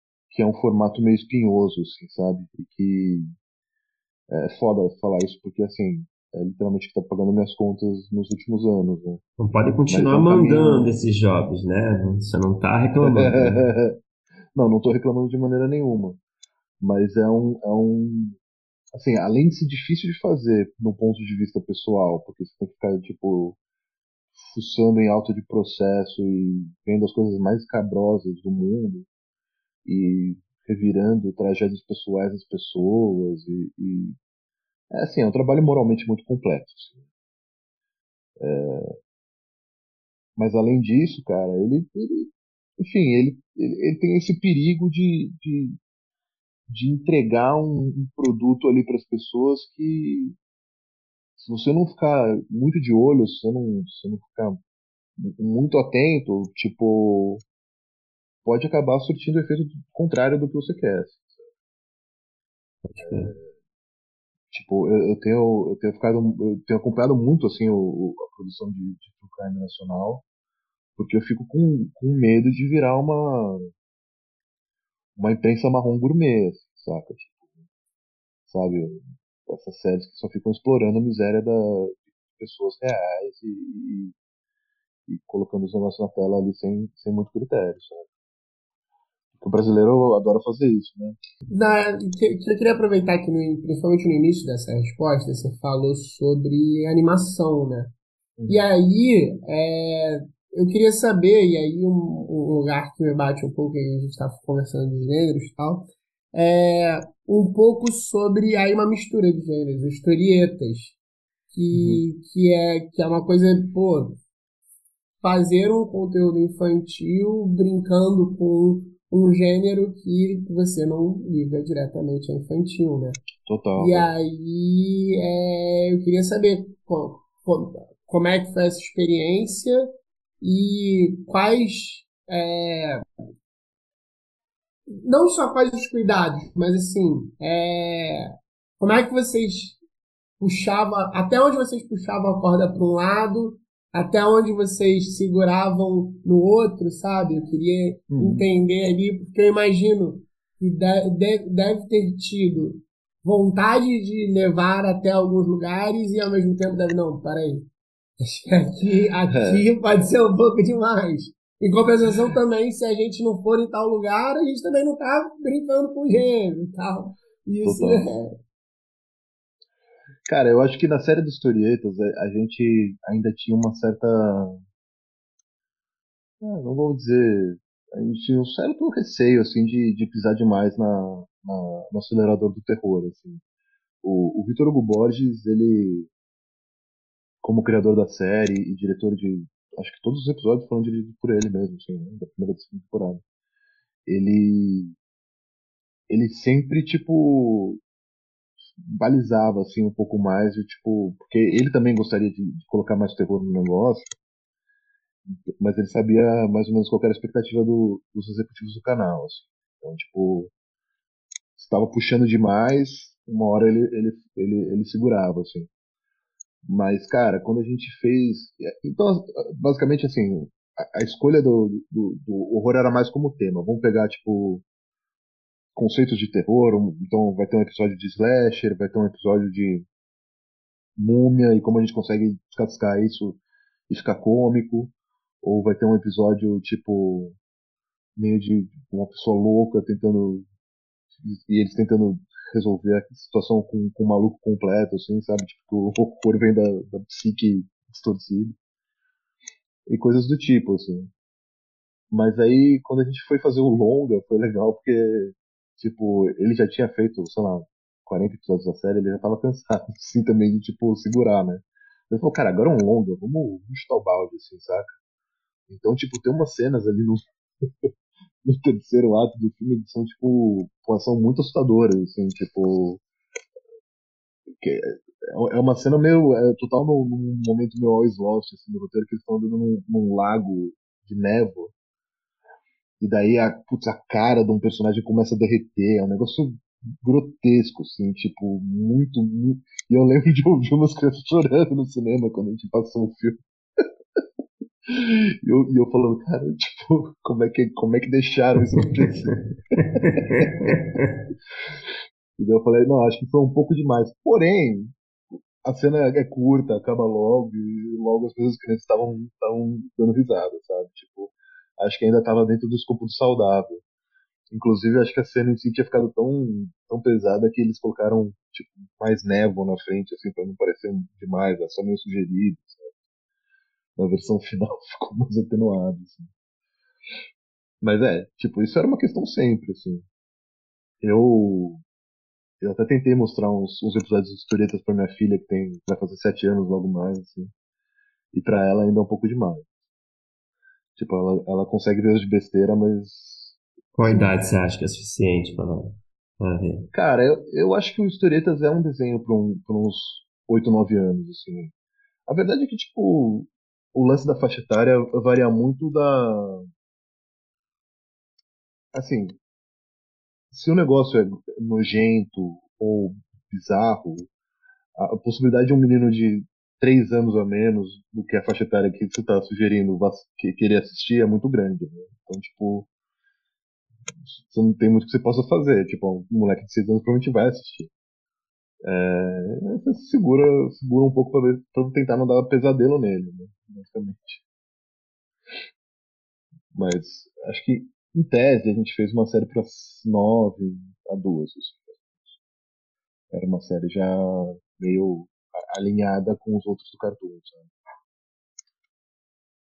que é um formato meio espinhoso, assim, sabe? E que é foda falar isso porque assim é literalmente que tá pagando minhas contas nos últimos anos, né? Não pode continuar é mandando caminho... esses jobs, né? Você não tá reclamando. Né? não, não tô reclamando de maneira nenhuma. Mas é um, é um assim, além de ser difícil de fazer no ponto de vista pessoal, porque você tem que ficar, tipo, fuçando em alto de processo e vendo as coisas mais cabrosas do mundo e revirando tragédias pessoais das pessoas e, e... é assim, é um trabalho moralmente muito complexo. Assim. É... Mas além disso, cara, ele, ele enfim, ele, ele, ele, tem esse perigo de, de, de entregar um, um produto ali para as pessoas que se você não ficar muito de olho, se você não, se você não ficar muito atento, tipo, pode acabar surtindo o efeito contrário do que você quer. É, tipo, eu, eu, tenho, eu tenho ficado, eu tenho acompanhado muito assim o, a produção de, de True Crime nacional, porque eu fico com, com medo de virar uma uma imprensa marrom gourmet, saca? Tipo, sabe? Essas séries que só ficam explorando a miséria da, de pessoas reais e, e, e colocando os negócios na tela ali sem, sem muito critério, sabe? Porque o brasileiro adora fazer isso, né? Na, eu queria aproveitar que, no, principalmente no início dessa resposta, você falou sobre animação, né? Uhum. E aí, é, eu queria saber, e aí um, um, lugar que me bate um pouco, a gente está conversando de gêneros e tal, é um pouco sobre aí uma mistura de gêneros, historietas, que, uhum. que, é, que é uma coisa, pô, fazer um conteúdo infantil brincando com um gênero que você não liga diretamente a infantil, né? Total. E aí é, eu queria saber como, como é que foi essa experiência e quais é, não só quais os cuidados, mas assim, é, como é que vocês puxavam, até onde vocês puxavam a corda para um lado, até onde vocês seguravam no outro, sabe? Eu queria uhum. entender ali, porque eu imagino que deve, deve ter tido vontade de levar até alguns lugares e ao mesmo tempo deve, não, peraí, aqui, aqui é. pode ser um pouco demais. Em compensação também, se a gente não for em tal lugar, a gente também não tá brincando com gênero e tal. Isso é... Cara, eu acho que na série dos historietas é, a gente ainda tinha uma certa. Ah, não vou dizer. A gente tinha um certo receio assim de, de pisar demais na, na, no acelerador do terror. Assim. O, o Vitor Hugo Borges, ele como criador da série e diretor de. Acho que todos os episódios foram dirigidos por ele mesmo, assim, né, da primeira e segunda temporada. Ele. Ele sempre, tipo. Balizava, assim, um pouco mais, tipo. Porque ele também gostaria de, de colocar mais terror no negócio, mas ele sabia mais ou menos qual era a expectativa do, dos executivos do canal, assim. Então, tipo. Estava puxando demais, uma hora ele, ele, ele, ele segurava, assim. Mas, cara, quando a gente fez. Então, basicamente, assim, a, a escolha do, do, do, horror era mais como tema. Vamos pegar, tipo, conceitos de terror. Então, vai ter um episódio de slasher, vai ter um episódio de múmia e como a gente consegue descascar isso e ficar cômico. Ou vai ter um episódio, tipo, meio de uma pessoa louca tentando. E eles tentando resolver a situação com, com um maluco completo, assim, sabe? Tipo, que o horror vem da, da psique distorcida. E coisas do tipo, assim. Mas aí, quando a gente foi fazer o longa, foi legal porque, tipo, ele já tinha feito, sei lá, 40 episódios da série, ele já tava cansado, assim, também de, tipo, segurar, né? Ele falou, cara, agora é um longa, vamos, vamos chutar o balde, assim, saca? Então, tipo, tem umas cenas ali no, no terceiro ato do filme que são, tipo, são muito assustadoras, assim, tipo. É, é uma cena meio. É, total num momento meio always lost, assim, no roteiro, que eles estão andando num, num, lago de névoa. E daí a, putz, a cara de um personagem começa a derreter. É um negócio grotesco, assim, tipo, muito, muito. E eu lembro de ouvir umas crianças chorando no cinema quando a gente passou o filme. E eu, eu falando, cara, tipo, como é que, como é que deixaram isso acontecer? e daí eu falei, não, acho que foi um pouco demais. Porém, a cena é curta, acaba logo, e logo as pessoas crianças estavam dando risada, sabe? Tipo, acho que ainda estava dentro do escopo do saudável. Inclusive, acho que a cena em si tinha ficado tão, tão pesada que eles colocaram, tipo, mais névoa na frente, assim, pra não parecer demais, é só meio sugerido, na versão final ficou mais atenuado, assim. Mas é, tipo, isso era uma questão sempre, assim. Eu. Eu até tentei mostrar uns, uns episódios de historietas pra minha filha, que tem, vai fazer sete anos logo mais, assim. E pra ela ainda é um pouco demais. Tipo, ela, ela consegue ver os de besteira, mas. Qual idade você acha que é suficiente pra, pra ver? Cara, eu, eu acho que o Historietas é um desenho pra, um, pra uns 8, 9 anos, assim. A verdade é que, tipo, o lance da faixa etária varia muito da. Assim, se o negócio é nojento ou bizarro, a possibilidade de um menino de 3 anos a menos do que a faixa etária que você está sugerindo que querer assistir é muito grande. Né? Então, tipo, você não tem muito que você possa fazer. Tipo, um moleque de 6 anos provavelmente vai assistir. É, você segura, segura um pouco para tentar não dar pesadelo nele, né? Basicamente. Mas acho que em tese a gente fez uma série para 9 a 2. Assim. Era uma série já meio alinhada com os outros do Cartoon, sabe?